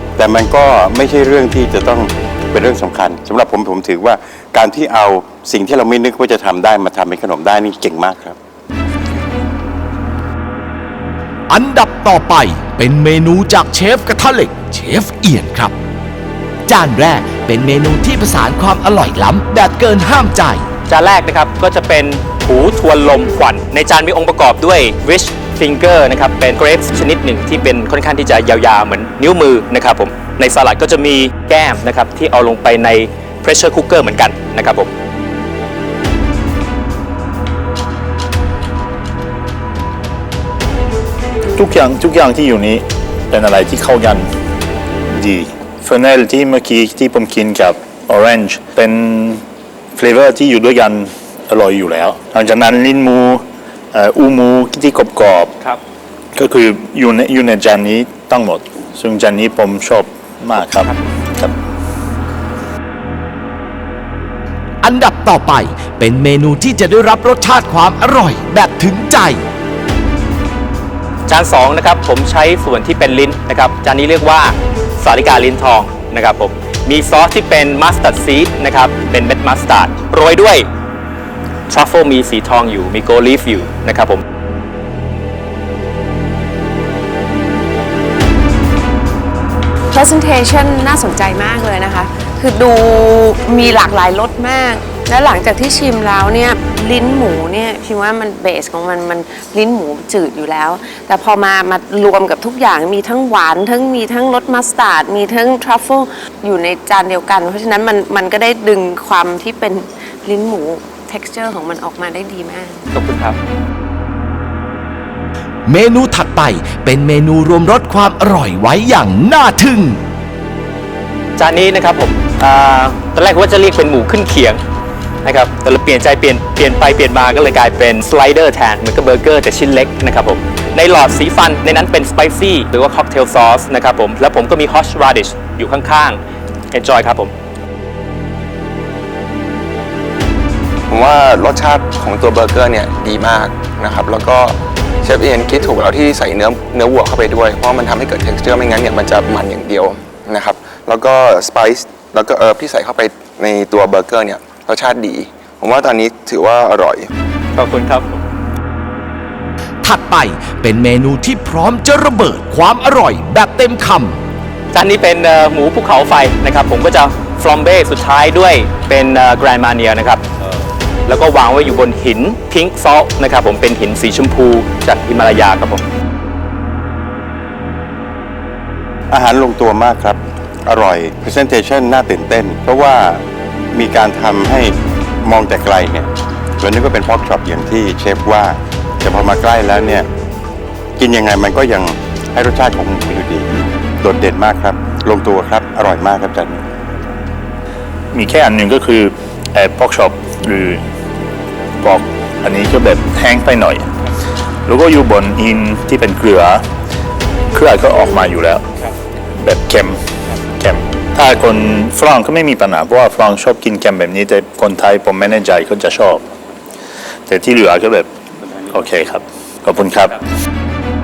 แต่มันก็ไม่ใช่เรื่องที่จะต้องเป็นเรื่องสำคัญสำหรับผมผมถือว่าการที่เอาสิ่งที่เราไม่นึกว่าจะทำได้มาทำเป็นขนมได้นี่เก่งมากครับ อันดับต่อไปเป็นเมนูจากเชฟกระทะเหล็กเชฟเอียนครับ จานแรกเป็นเมนูที่ผสานความอร่อยล้ำแบบเกินห้ามใจ จานแรกนะครับก็จะเป็นหูทวนลมควันในจานมีองค์ประกอบด้วย rich finger นะครับเป็น grapes ชนิดหนึ่งที่เป็นค่อนข้างที่จะยาวๆ เหมือนนิ้วมือนะครับผมในสลัดก็จะมีแก้มนะครับที่เอาลงไปใน pressure cooker เหมือนกันนะครับผม ทุกอย่างทุกอย่างที่อยู่นี้เป็นอะไรที่เข้ากันดีเฟอร์เนลที่เมื่อกี้ที่ผมกินกับออเรนจ์เป็นเฟลเวอร์ที่อยู่ด้วยกันอร่อยอยู่แล้วหลังจากนั้นลิ้นหมูเอ่ออูหมูที่กรอบๆครับก็คืออยู่ในอยู่ในจานนี้ทั้งหมด ซึ่งจานนี้ผมชอบมากครับครับอันดับต่อไปเป็นเมนูที่จะได้รับรสชาติความอร่อยแบบถึงใจ จานสองนะครับผมใช้ส่วนที่เป็นลิ้นนะครับจานนี้เรียกว่าสาลิกาลิ้นทองนะครับผมมีซอสที่เป็นมัสตาร์ดซีดนะครับเป็นเม็ดมัสตาร์ดโรยด้วยทรัฟเฟิลมีสีทองอยู่มีโกลีฟอยู่นะครับผม presentation น่าสนใจมากเลยนะคะ คือดูมีหลากหลายรสมาก และหลังจากที่ชิมแล้วเนี่ยลิ้นหมูเนี่ยพิมว่ามันเบสของมันมันลิ้นหมูจืดอยู่แล้ว แต่พอมามารวมกับทุกอย่างมีทั้งหวานทั้งมีทั้งรสมัสตาร์ดมีทั้งทรัฟเฟิลอยู่ในจานเดียวกัน เพราะฉะนั้นมันมันก็ได้ดึงความที่เป็นลิ้นหมู texture ของมันออกมาได้ดีมาก ขอบคุณครับ เมนูถัดไปเป็นเมนูรวมรสความอร่อยไว้อย่างน่าทึ่ง จานนี้นะครับผมอ่าตอนแรกว่าจะเรียกเป็นหมูขึ้นเคียง นะครับแต่เราเปลี่ยนใจเปลี่ยนเปลี่ยนไปเปลี่ยนมาก็เลยกลายเป็นสไลเดอร์แทนเหมือนกับเบอร์เกอร์แต่ชิ้นเล็กนะครับผมในหลอดสีฟันในนั้นเป็นสไปซี่หรือว่าค็อกเทลซอสนะครับผมแล้วผมก็มีฮอชราดิชอยู่ข้างๆ enjoy ครับผม ผมว่ารสชาติของตัวเบอร์เกอร์เนี่ยดีมากนะครับ แล้วก็เชฟเอียนคิดถูกแล้วที่ใส่เนื้อเนื้อวัวเข้าไปด้วย เพราะมันทำให้เกิด texture ไม่งั้นเนี่ยมันจะมันอย่างเดียวนะครับ แล้วก็สไปซ์แล้วก็เอิร์ที่ใส่เข้าไปในตัวเบอร์เกอร์เนี่ย รสชาติดี ผมว่าตอนนี้ถือว่าอร่อย ขอบคุณครับถัดไปเป็นเมนูที่พร้อมจะระเบิดความอร่อยแบบเต็มคำจานนี้เป็นเอ่อหมูภูเขาไฟนะครับ ผมก็จะฟลอมเบ้สุดท้ายด้วยเป็นแกรนมาเนียนะครับ แล้วก็วางไว้อยู่บนหินพิงค์ซอลนะครับผมเป็นหินสีชมพูจากฮิมาลายาครับผม อาหารลงตัวมากครับ อร่อย Presentation น่าตื่นเต้น เพราะว่า มีการทำให้มองแต่ไกลเนี่ยเหมือนนึกว่าเป็นพอกช็อปอย่างที่เชฟว่า แต่พอมาใกล้แล้วเนี่ย กินยังไงมันก็ยังให้รสชาติของหมูอยู่ดี โดดเด่นมากครับ ลงตัวครับ อร่อยมากครับจันนี้มีแค่อันหนึ่งก็คือแอบพอกช็อปหรือปอกอันนี้ก็แบบแห้งไปหน่อย แล้วก็อยู่บนอินที่เป็นเกลือ เกลือก็ออกมาอยู่แล้ว แบบเค็มเค็ม ถ้าคนฝรั่งก็ไม่มีปัญหาเพราะว่าฝรั่งชอบกินเค็มแบบนี้ แต่คนไทยผมไม่แน่ใจเขาจะชอบ แต่ที่เหลือก็แบบ โอเคครับ ขอบคุณครับ